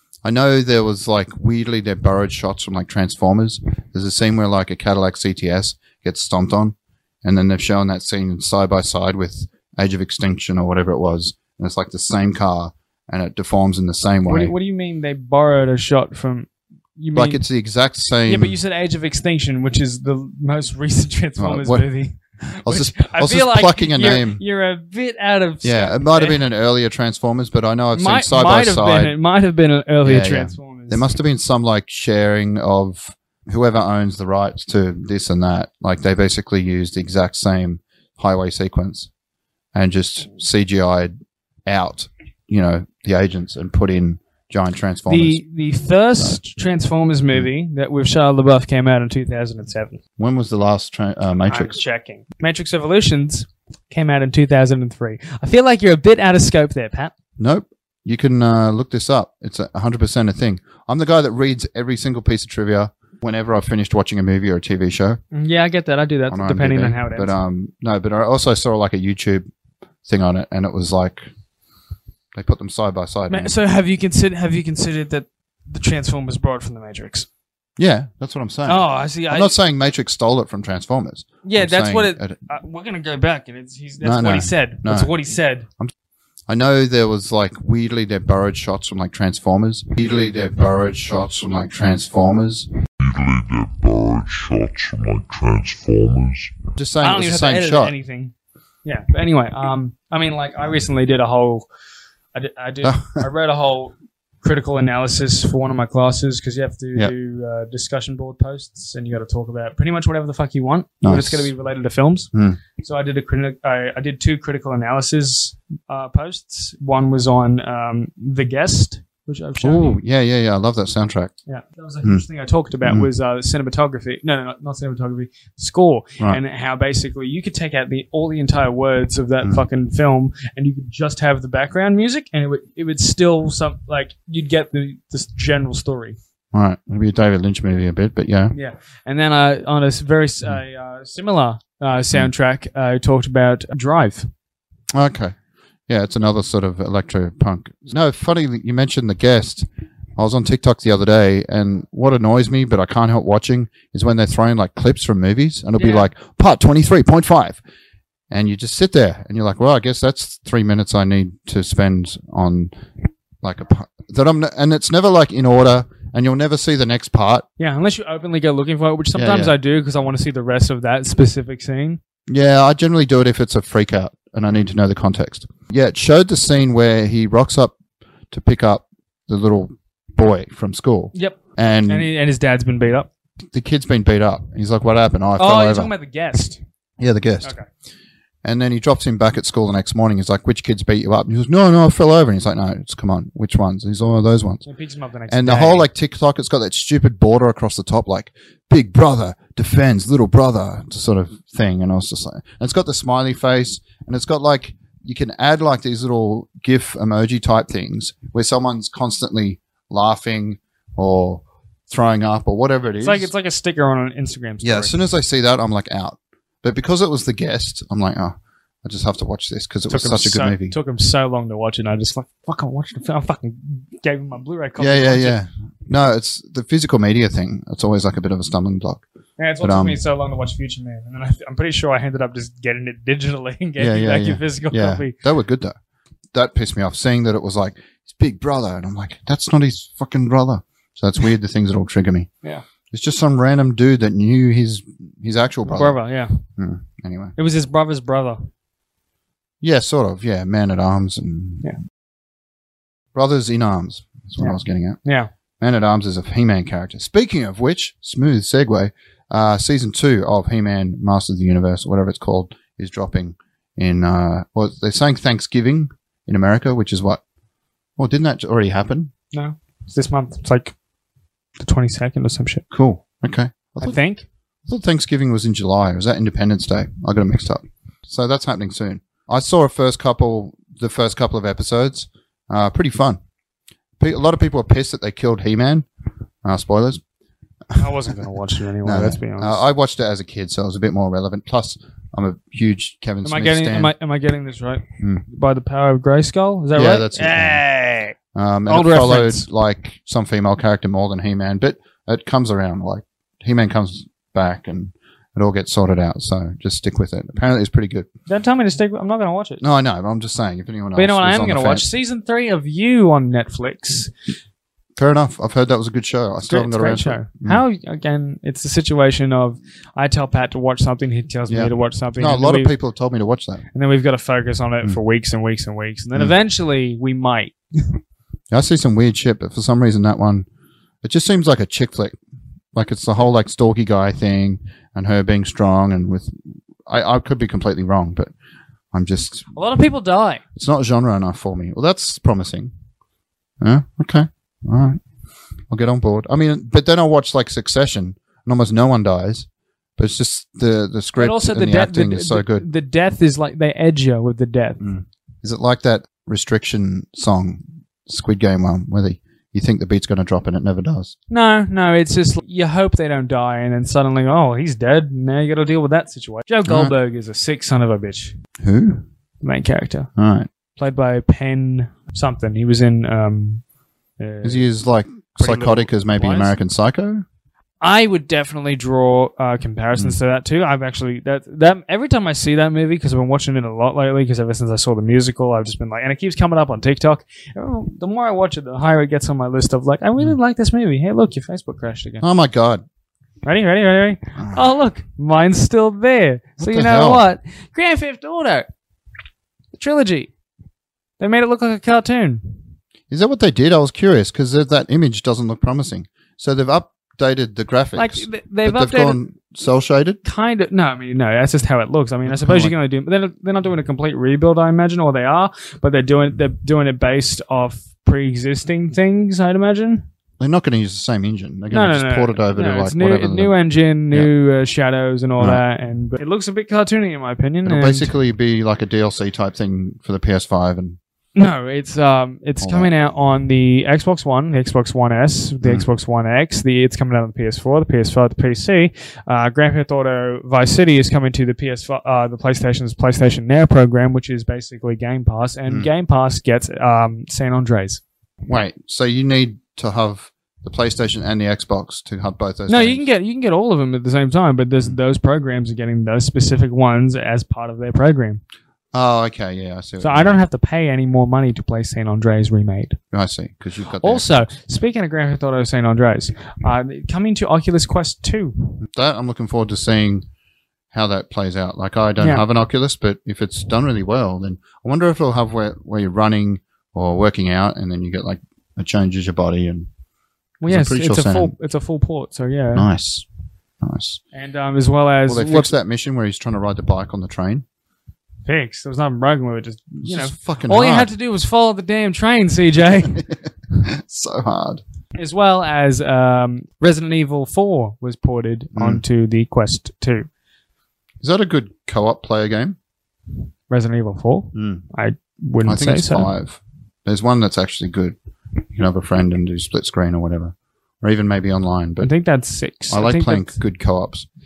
I know there was like weirdly they borrowed shots from like Transformers. There's a scene where like a Cadillac CTS gets stomped on, and then they've shown that scene side by side with Age of Extinction or whatever it was, and it's like the same car and it deforms in the same What way. do, what do you mean they borrowed a shot from? You mean like it's the exact same. yeah, but you said Age of Extinction, which is the most recent Transformers what- movie. I was just, Which I was just plucking a you're, name. You're a bit out of yeah, it might have been an earlier Transformers, but I know I've Eh? might, seen side by might have side. been it might have been an earlier Yeah, yeah. Transformers. There must have been some like sharing of whoever owns the rights to this and that. Like they basically used the exact same highway sequence and just CGI'd out, you know, the agents and put in giant transformers. the the first Hmm. Transformers movie that with Shia LaBeouf came out in 2007. when was the last tra- uh, I'm Matrix? checking. Matrix Evolutions came out in 2003. I feel like you're a bit out of scope there, Pat. Nope. You can uh, look this up. It's a 100% a thing. I'm the guy that reads every single piece of trivia whenever I've finished watching a movie or a TV show. Yeah, I get that. I do that on depending IMDb. on how it ends. But um, no, but I also saw like a YouTube thing on it, and it was like they put them side by side. Ma- and- so have you considered have you considered that the Transformers borrowed from the Matrix? yeah, that's what I'm saying. Oh, I see. I'm I, not saying Matrix stole it from Transformers. yeah, I'm that's saying what it. it- Uh, we're gonna go back, and it's he's, that's No, what no, he said. no. That's what he said. I know there was like weirdly they borrowed shots from like Transformers. Weirdly they borrowed shots from like Transformers. usually they're borrowed shots from like Transformers. Just saying, I it don't even have was the to same edit shot. anything. Yeah, but anyway, um, I mean, like I recently did a whole, I did, I, did, I read a whole critical analysis for one of my classes because you have to Yeah. do uh, discussion board posts and you got to talk about pretty much whatever the fuck you want, but it's Nice. going to be related to films. Hmm. So I did a criti- I, I did two critical analysis uh, posts. One was on um, the guest, which I've shown. you. Oh, yeah, yeah, yeah. I love that soundtrack. Yeah, that was a Hmm. huge thing I talked about Mm. was uh, cinematography. No, no, not, not cinematography. Score Right. and how basically you could take out the all the entire words of that Mm. fucking film, and you could just have the background music, and it would it would still some like you'd get the this general story. All right. It'll be a David Lynch movie a bit, but yeah. And then uh, on a s- very s- Hmm. a, uh, similar uh, soundtrack, I talked about Drive. Okay. Yeah, it's another sort of electro punk. No, funny that you mentioned the guest. I was on TikTok the other day, and what annoys me, but I can't help watching, is when they're throwing like clips from movies, and it'll be Yeah. like part twenty three point five, and you just sit there, and you're like, well, I guess that's three minutes I need to spend on like a part that I'm, n- and it's never like in order, and you'll never see the next part. Yeah, unless you openly go looking for it, which Yeah, sometimes yeah. I do because I want to see the rest of that specific scene. Yeah, I generally do it if it's a freak out and I need to know the context. Yeah, it showed the scene where he rocks up to pick up the little boy from school Yep, and, and, he, and his dad's been beat up. the kid's been beat up. He's like, What happened? Oh, I Oh, fell you're over. talking about the guest. yeah, the guest. Okay. And then he drops him back at school the next morning. He's like, Which kids beat you up? And he goes, No, no, I fell over. And he's like, No, it's come on. Which ones? And he's all those ones. So he picks him up the next And the day. whole like TikTok, it's got that stupid border across the top, like big brother defends little brother to sort of thing. And I was just like, and it's got the smiley face and it's got like, you can add like these little GIF emoji type things where someone's constantly laughing or throwing up or whatever it is. it's like it's like a sticker on an Instagram story. yeah, as soon as I see that, I'm like out. But because it was the guest, I'm like, oh, I just have to watch this because it was him such a good so, movie. Took him so long to watch it. and I just like fucking watched the film. I fucking gave him my Blu-ray copy. yeah, to yeah, watch it. yeah. No, it's the physical media thing. It's always like a bit of a stumbling block. Yeah, it's what But, took um, me so long to watch Future Man, and then I, I'm pretty sure I ended up just getting it digitally and getting Yeah, you yeah, back your yeah. physical Yeah, copy. they were good though. That pissed me off. Seeing that it was like his big brother, and I'm like, that's not his fucking brother. So that's weird. the things that all trigger me. Yeah. it's just some random dude that knew his his actual brother. Brother, yeah, Anyway, it was his brother's brother. yeah, sort of. Yeah, man at arms and Yeah. brothers in arms. That's what Yeah. I was getting at. Yeah, Man at Arms is a He Man character. Speaking of which, smooth segue, uh, season two of He Man Masters of the Universe, or whatever it's called, is dropping in, uh, well, they're saying Thanksgiving in America, which is what? Well, didn't that already happen? no, it's this month. It's like the 22nd or some shit. Cool. Okay. I I thought, think. I thought Thanksgiving was in July. Was that Independence Day? I got it mixed up. So that's happening soon. I saw a first couple, the first couple of episodes. Uh, pretty fun. Pe- a lot of people are pissed that they killed He Man. Uh, spoilers. I wasn't gonna watch it anyway. No, let's no. be honest. Uh, I watched it as a kid, so it was a bit more relevant. Plus, I'm a huge Kevin am Smith I getting stan. am I, am I getting this right? Hmm. By the power of Grayskull, is that Yeah, right? that's it, yeah. Hey! um, and Old it followed reference. like some female character more than He-Man, but it comes around. Like He-Man comes back, and it all gets sorted out. So just stick with it. Apparently, it's pretty good. Don't tell me to stick. with- I'm not gonna watch it. No, I know. But I'm just saying, if anyone else, But you know what? I was am on going the to watch fence- season three of You on Netflix. Fair enough. I've heard that was a good show. I still Great- haven't It's a got around great to it. show. Mm. How again? It's the situation of I tell Pat to watch something, he tells Yeah. me to watch something. No, a and lot then of we- people have told me to watch that. and then we've got to focus on it Mm. for weeks and weeks and weeks, and then Mm. eventually we might. I see some weird shit, but for some reason that one, it just seems like a chick flick. Like it's the whole like stalky guy thing and her being strong and with, I, I could be completely wrong, but I'm just, A lot of people die. it's not genre enough for me. Well, that's promising. Yeah. Okay. All right. I'll get on board. I mean, but then I watch like Succession and almost no one dies, but it's just the, the But script also and the, the, death. acting the, is so the- good. Hmm. The death is like they edge you with the death. Is it like that restriction song, Squid Game one, where the, you think the beat's going to drop and it never does? No, no, it's just like, you hope they don't die, and then suddenly, oh, he's dead. Now you got to deal with that situation. Joe Goldberg is a sick son of a bitch. Who? The main character, All right. played by Penn something. He was in. Um, uh, Is he as like Pretty psychotic as maybe Lies? American Psycho? I would definitely draw uh, comparisons to Hmm. that too. I've actually that that every time I see that movie because I've been watching it a lot lately. Because ever since I saw the musical, I've just been like, and it keeps coming up on TikTok. Oh, Hmm. The more I watch it, the higher it gets on my list of like, I really like this movie. Hey, look, your Facebook crashed again. Oh my god! Ready, ready, ready, ready. Oh, look, mine's still there. so What you the know hell? what? Grand Theft Auto, the trilogy. They made it look like a cartoon. Is that what they did? I was curious because that image doesn't look promising. So they've updated the graphics, Like but th- they've they've updated gone cell shaded. kind of no i mean no that's just how it looks i mean i That's suppose you kinda can only do they're, they're not doing a complete rebuild i imagine or they are but they're doing they're doing it based off pre-existing things i'd imagine They're not going to use the same engine. They're no going to no just no port it over no, to like it's new, whatever. the- new engine new uh, shadows and all that and but it looks a bit cartoony in my opinion It'll and- basically be like a DLC type thing for the PS5 and no it's um it's All coming out on the xbox one the xbox one s the Hmm. xbox one x the it's coming out on the ps4 the ps5 the pc uh, Grand Theft Auto Vice City is coming to the PS, uh, the PlayStation's PlayStation Now program, which is basically Game Pass, and Mm. Game Pass gets um, San Andreas. Wait, so you need to have the PlayStation and the Xbox to have both those? No, games? you can get you can get all of them at the same time, but this, those programs are getting those specific ones as part of their program. Oh, okay, yeah, I see. what So you I don't mean. have to pay any more money to play San Andreas remade. I see because you've got also Also, speaking of Grand Theft Auto San Andreas, uh, coming to Oculus Quest Two. that. I'm looking forward to seeing how that plays out. Like I don't Yeah. have an Oculus, but if it's done really well, then I wonder if it'll have where where you're running or working out, and then you get like it changes your body and Well, 'Cause I'm yes, pretty it's sure a San- full it's a full port. So yeah, nice, nice. and um, as well as Well, they what- fixed that mission where he's trying to ride the bike on the train. fixed. There was nothing wrong with it. Just It's you know, just fucking All you had hard. to do was follow the damn train, CJ. so hard. as well as um, Resident Evil 4 was ported Mm. onto the Quest 2. Is that a good co-op player game? Resident Evil 4? Mm. Wouldn't I think say it's so. five. There's one that's actually good. You can have a friend and do split screen or whatever, or even maybe online. I But think that's six. I like think playing that's- good co-ops.